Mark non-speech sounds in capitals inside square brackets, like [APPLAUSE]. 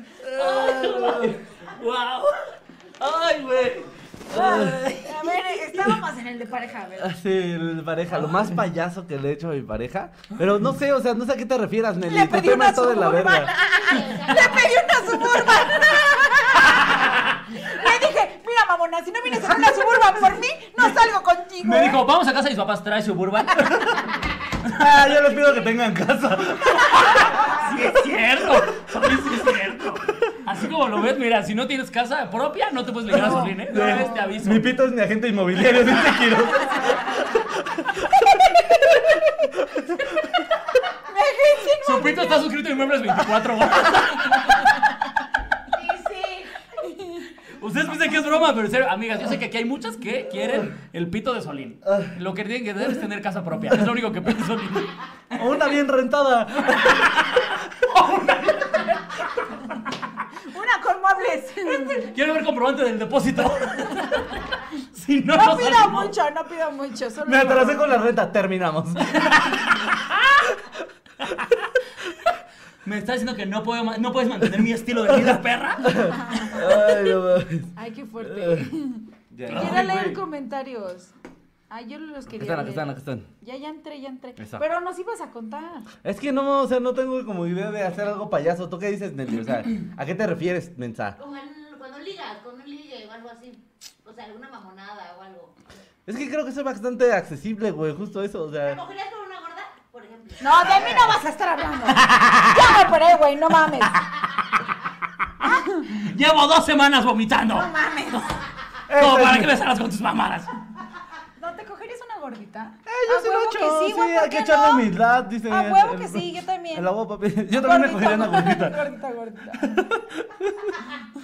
¡Wow! ¡Ay, güey! A ver, estábamos en el de pareja, a ver. Así, el pareja, lo más payaso que le he hecho a mi pareja. Pero no sé, o sea, no sé a qué te refieras, Nelly. Le tu pedí tema una está de la suburban. verga. [LAUGHS] Le pedí una suburban. [LAUGHS] Le dije, mira, mamona, si no vienes en una suburban por mí, no salgo contigo. ¿eh?". Me dijo, vamos a casa de mis papás, [LAUGHS] trae Suburban. Ah, yo les pido que tengan casa. ¡Sí es cierto! Soy, sí es cierto! Así como lo ves, mira, si no tienes casa propia, no te puedes ligar a Solín, ¿eh? No, te aviso. Mi pito es mi agente inmobiliario, dice Quiroz. Me dije, Su pito está suscrito a Inmuebles 24. güey. Sí, [LAUGHS] sí. Ustedes piensan que es broma, pero en serio, amigas, yo sé que aquí hay muchas que quieren el pito de Solín. Lo que tienen que hacer es tener casa propia. Es lo único que pide Solín. O una bien rentada. Pues, Quiero ver comprobante del depósito. [LAUGHS] si no, no nos pido salimos. mucho, no pido mucho. Solo Me atrasé con la renta, [LAUGHS] terminamos. ¿Me estás diciendo que no, puedo, ma- no puedes mantener mi estilo de vida, perra? Ay, no mames. Ay, qué Eh. fuerte. Quiero Ay, leer güey. comentarios. Ay, yo los Aquí quería están, aquí leer. están, aquí están. Ya, ya entré, ya entré. Esa. Pero nos ibas a contar. Es que no, o sea, no tengo como idea de hacer algo payaso. ¿Tú qué dices, Nelly? O sea, ¿a qué te refieres, mensa? Como el- cuando ligas, con un ligue o algo así. O sea, alguna mamonada o algo. Es que creo que soy bastante accesible, güey, justo eso, o ¿Te sea. cogerías con una gorda? Por ejemplo. No, de mí no vas a estar [LAUGHS] hablando. Ya me operé, güey, no mames. Llevo dos semanas vomitando. No mames. Como para que me salgas con tus mamadas. ¿No te cogerías una gordita? Eh, yo A sí lo Ah, huevo he hecho, que sí, güey, ¿por hay que qué echarle no? humildad, dice. A huevo el- que sí, yo también. El agua, papi. Yo también me cogería una gordita. Gordita, gordita.